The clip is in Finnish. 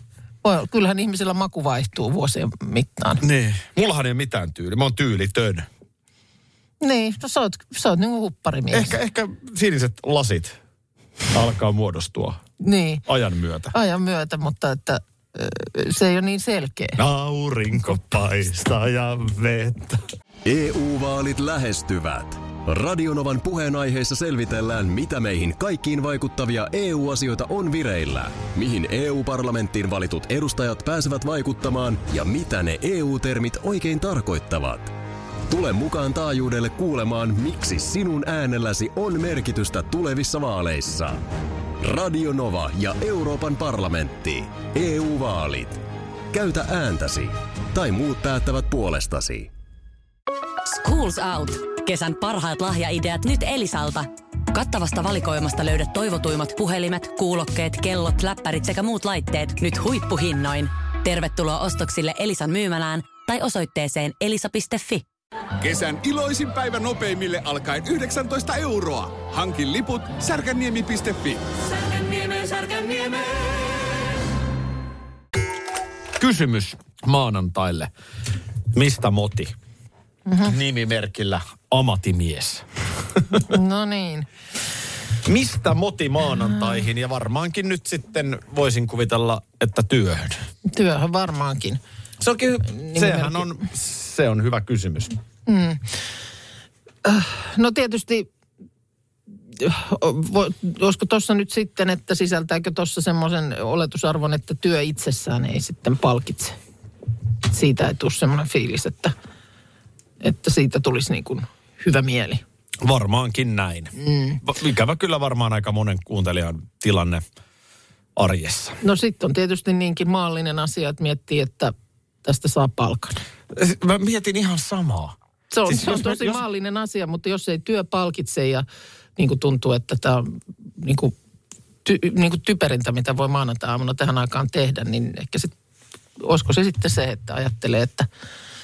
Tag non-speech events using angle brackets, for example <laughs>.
Voi, kyllähän ihmisellä maku vaihtuu vuosien mittaan. Niin. Mullahan ei ole mitään tyyli. Mä oon tyylitön. Niin, no sä oot, sä oot niinku hupparimies. Ehkä, ehkä siniset lasit alkaa muodostua Niin, ajan myötä. ajan myötä, mutta että ö, se ei ole niin selkeä. <laughs> Aurinko paistaa ja vettä. EU-vaalit E lähestyvät. Radionovan puheenaiheessa selvitellään, mitä meihin kaikkiin vaikuttavia EU-asioita on vireillä, mihin EU-parlamenttiin valitut edustajat pääsevät vaikuttamaan ja mitä ne EU-termit oikein tarkoittavat. Tule mukaan taajuudelle kuulemaan, miksi sinun äänelläsi on merkitystä tulevissa vaaleissa. Radio Nova ja Euroopan parlamentti. EU-vaalit. Käytä ääntäsi. Tai muut päättävät puolestasi. Schools Out. Kesän parhaat lahjaideat nyt Elisalta. Kattavasta valikoimasta löydät toivotuimmat puhelimet, kuulokkeet, kellot, läppärit sekä muut laitteet nyt huippuhinnoin. Tervetuloa ostoksille Elisan myymälään tai osoitteeseen elisa.fi. Kesän iloisin päivän nopeimille alkaen 19 euroa. Hankin liput särkänniemi.fi. Kysymys maanantaille. Mistä moti? Mm-hmm. Nimimerkillä amatimies. No niin. Mistä moti maanantaihin? Ja varmaankin nyt sitten voisin kuvitella, että työhön. Työhön varmaankin. Se onkin, sehän on, se on hyvä kysymys. No tietysti, vo- olisiko tuossa nyt sitten, että sisältääkö tuossa semmoisen oletusarvon, että työ itsessään ei sitten palkitse. Siitä ei tule semmoinen fiilis, että, että siitä tulisi niin kuin hyvä mieli. Varmaankin näin. Mm. Ikävä kyllä varmaan aika monen kuuntelijan tilanne arjessa. No sitten on tietysti niinkin maallinen asia, että miettii, että tästä saa palkan. Mä mietin ihan samaa. Se on, Siis siis se on jos me- tosi jos- jos... maallinen asia, mutta jos ei työ palkitse ja niin kuin tuntuu, että tämä on niin kuin, ty, niin kuin typerintä, mitä voi maanantai-aamuna tähän aikaan tehdä, niin ehkä sit, olisiko se sitten se, että ajattelee, että